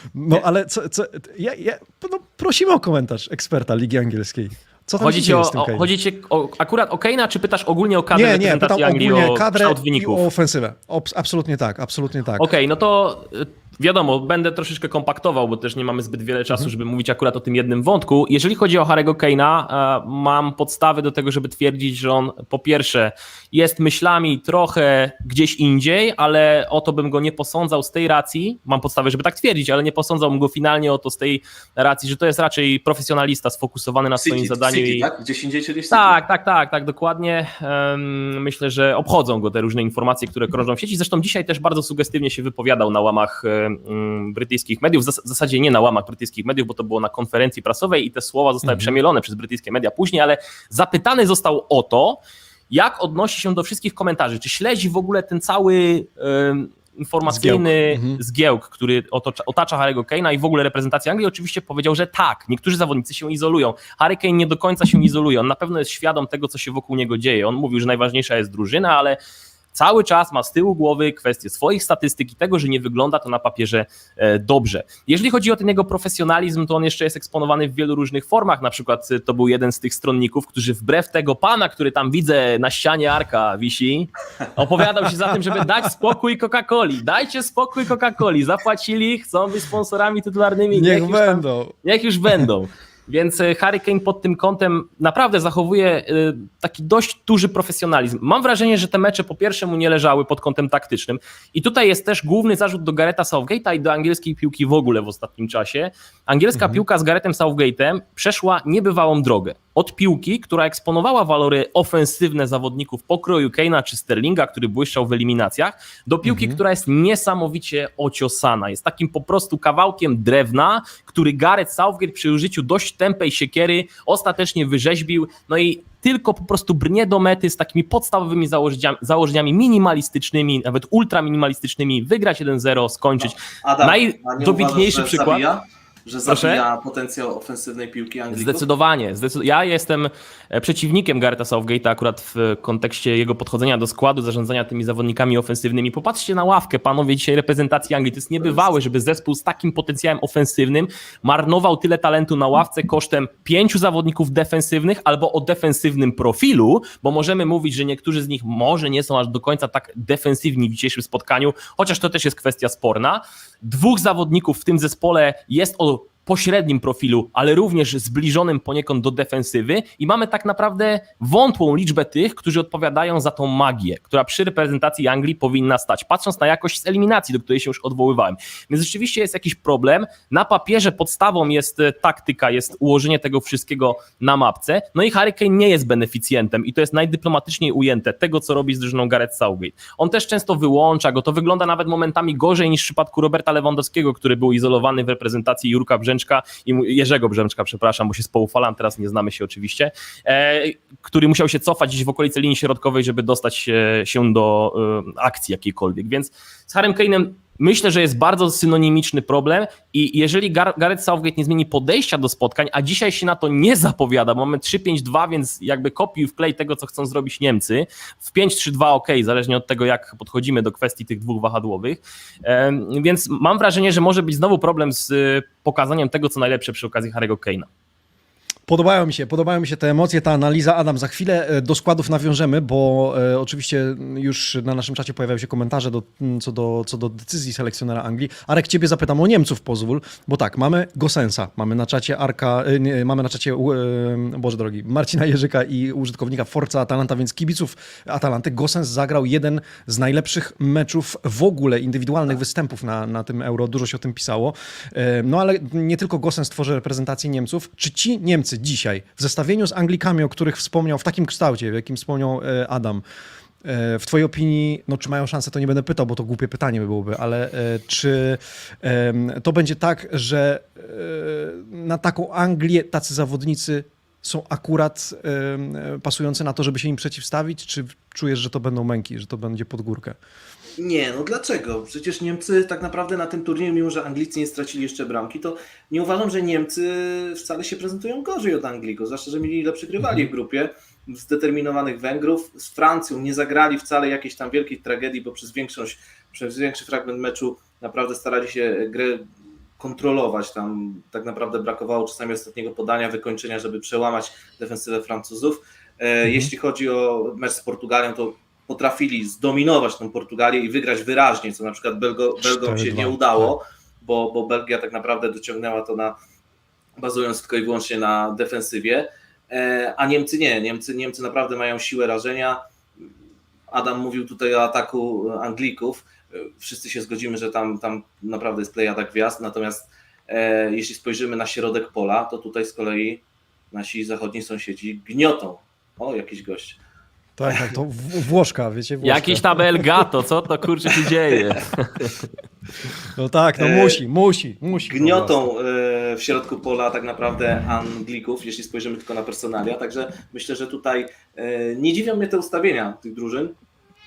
No ale co, co ja, ja, no, prosimy o komentarz eksperta Ligi Angielskiej. Co tam Chodzi o, z tym o, chodzi ci o, akurat o Kane'a, czy pytasz ogólnie o kadrę Nie, nie, pytam Anglii, ogólnie o kadrę i o ofensywę. Obs- absolutnie tak, absolutnie tak. Okej, no to y, wiadomo, będę troszeczkę kompaktował, bo też nie mamy zbyt wiele czasu, żeby mówić akurat o tym jednym wątku. Jeżeli chodzi o Harry'ego Kane'a, e, mam podstawy do tego, żeby twierdzić, że on po pierwsze jest myślami trochę gdzieś indziej, ale o to bym go nie posądzał z tej racji, mam podstawy, żeby tak twierdzić, ale nie posądzałbym go finalnie o to z tej racji, że to jest raczej profesjonalista sfokusowany na swoim City, zadaniu City, i, tak? Gdzieś indziej, czyli City. tak, tak, tak, tak, dokładnie. Myślę, że obchodzą go te różne informacje, które krążą w sieci. Zresztą dzisiaj też bardzo sugestywnie się wypowiadał na łamach brytyjskich mediów. W zas- w zasadzie nie na łamach brytyjskich mediów, bo to było na konferencji prasowej i te słowa zostały przemielone przez brytyjskie media później, ale zapytany został o to, jak odnosi się do wszystkich komentarzy. Czy śledzi w ogóle ten cały informacyjny Zgiełk. Mhm. zgiełk, który otocza, otacza Harry'ego Kane'a i w ogóle reprezentację Anglii, oczywiście powiedział, że tak, niektórzy zawodnicy się izolują. Harry Kane nie do końca się izoluje, on na pewno jest świadom tego, co się wokół niego dzieje. On mówił, że najważniejsza jest drużyna, ale cały czas ma z tyłu głowy kwestię swoich statystyk i tego, że nie wygląda to na papierze e, dobrze. Jeżeli chodzi o ten jego profesjonalizm, to on jeszcze jest eksponowany w wielu różnych formach. Na przykład e, to był jeden z tych stronników, którzy wbrew tego pana, który tam widzę na ścianie Arka wisi, opowiadał się za tym, żeby dać spokój Coca-Coli. Dajcie spokój Coca-Coli. Zapłacili, chcą być sponsorami tytularnymi. Niech już tam- będą. Niech już będą. Więc e, Harry Kane pod tym kątem naprawdę zachowuje e, taki dość duży profesjonalizm. Mam wrażenie, że te mecze po pierwsze mu nie leżały pod kątem taktycznym i tutaj jest też główny zarzut do Gareta Southgate'a i do angielskiej piłki w ogóle w ostatnim czasie. Angielska piłka z Garetem Southgate'em przeszła niebywałą drogę. Od piłki, która eksponowała walory ofensywne zawodników pokroju Kane'a czy Sterlinga, który błyszczał w eliminacjach, do piłki, która jest niesamowicie ociosana. Jest takim po prostu kawałkiem drewna, który Gareth Southgate przy użyciu dość tępej siekiery ostatecznie wyrzeźbił. No i tylko po prostu brnie do mety z takimi podstawowymi założeniami, założeniami minimalistycznymi, nawet ultraminimalistycznymi, wygrać 1-0, skończyć. Adam, Naj- a nie dobitniejszy uważasz, że przykład- Zabija, że zabija potencjał ofensywnej piłki Anglików? Zdecydowanie. Zdecyd- ja jestem e, przeciwnikiem Garetha Southgate'a akurat w kontekście jego podchodzenia do składu, zarządzania tymi zawodnikami ofensywnymi. Popatrzcie na ławkę, panowie, dzisiaj reprezentacji Anglii. To jest niebywałe, żeby zespół z takim potencjałem ofensywnym marnował tyle talentu na ławce kosztem pięciu zawodników defensywnych albo o defensywnym profilu, bo możemy mówić, że niektórzy z nich może nie są aż do końca tak defensywni w dzisiejszym spotkaniu, chociaż to też jest kwestia sporna. Dwóch zawodników w tym zespole jest o pośrednim profilu, ale również zbliżonym poniekąd do defensywy i mamy tak naprawdę wątłą liczbę tych, którzy odpowiadają za tą magię, która przy reprezentacji Anglii powinna stać, patrząc na jakość z eliminacji, do której się już odwoływałem. Więc rzeczywiście jest jakiś problem. Na papierze podstawą jest e, taktyka, jest ułożenie tego wszystkiego na mapce. No i Harry Kane nie jest beneficjentem i to jest najdyplomatyczniej ujęte tego, co robi z drużyną Gareth Southgate. On też często wyłącza go, to wygląda nawet momentami gorzej niż w przypadku Roberta Lewandowskiego, który był izolowany w reprezentacji Jurka Brzęczka i Jerzego Brzęczka, przepraszam, bo się społufalam, teraz nie znamy się oczywiście, e, który musiał się cofać gdzieś w okolicy linii środkowej, żeby dostać się, się do e, akcji jakiejkolwiek. Więc z Harrym Kane'em Myślę, że jest bardzo synonimiczny problem i jeżeli Gar- Gareth Southgate nie zmieni podejścia do spotkań, a dzisiaj się na to nie zapowiada, mamy 3-5-2, więc jakby kopiuj w klej tego, co chcą zrobić Niemcy. W 5-3-2 ok, zależnie od tego, jak podchodzimy do kwestii tych dwóch wahadłowych. Więc mam wrażenie, że może być znowu problem z y, pokazaniem tego, co najlepsze przy okazji Harry'ego Kane'a. Podobają mi się, podobają mi się te emocje, ta analiza. Adam, za chwilę e, do składów nawiążemy, bo e, oczywiście już na naszym czacie pojawiają się komentarze do, co, do, co do decyzji selekcjonera Anglii. Arek, ciebie zapytam o Niemców, pozwól, bo tak, mamy Gosensa, mamy na czacie Arka, e, nie, mamy na czacie, Boże drogi, Marcina Jerzyka i użytkownika Forza Atalanta, więc kibiców Atalanty. Gosens zagrał jeden z najlepszych meczów w ogóle, indywidualnych występów na, na tym Euro, dużo się o tym pisało. No ale nie tylko Gosens tworzy reprezentację Niemców. Czy ci Niemcy dzisiaj, w zestawieniu z Anglikami, o których wspomniał, w takim kształcie, w jakim wspomniał e, Adam, e, w twojej opinii, no czy mają szansę, to nie będę pytał, bo to głupie pytanie by byłoby, ale e, czy to będzie tak, że na taką Anglię tacy zawodnicy są akurat em, pasujące na to, żeby się im przeciwstawić, czy czujesz, że to będą męki, że to będzie pod górkę? Nie, no dlaczego? Przecież Niemcy tak naprawdę na tym turnieju, mimo że Anglicy nie stracili jeszcze bramki, to nie uważam, że Niemcy wcale się prezentują gorzej od Anglików, zwłaszcza, że mieli lepszych rywali w grupie, zdeterminowanych Węgrów. Z Francją nie zagrali wcale jakiejś tam wielkiej tragedii, bo przez większość, przez większy fragment meczu naprawdę starali się grę kontrolować. Tam tak naprawdę brakowało czasami ostatniego podania, wykończenia, żeby przełamać defensywę Francuzów. E, Jeśli chodzi o mecz z Portugalią, to potrafili zdominować tą Portugalię i wygrać wyraźnie, co na przykład Belgo, Belgom się 4-2, nie udało, bo, bo Belgia tak naprawdę dociągnęła to na bazując tylko i wyłącznie na defensywie, e, a Niemcy nie. Niemcy, Niemcy naprawdę mają siłę rażenia. Adam mówił tutaj o ataku Anglików. E, Wszyscy się zgodzimy, że tam, tam naprawdę jest plejada gwiazd, natomiast e, jeśli spojrzymy na środek pola, to tutaj z kolei nasi zachodni sąsiedzi gniotą. O, jakiś gość. Tak, tak, to w- Włoszka, wiecie, Włoszka. Jakiś tabel gato, co to kurczę się dzieje? No tak, no E, musi, musi, musi. gniotą e, w środku pola tak naprawdę Anglików, jeśli spojrzymy tylko na personalia. Także myślę, że tutaj e, nie dziwią mnie te ustawienia tych drużyn,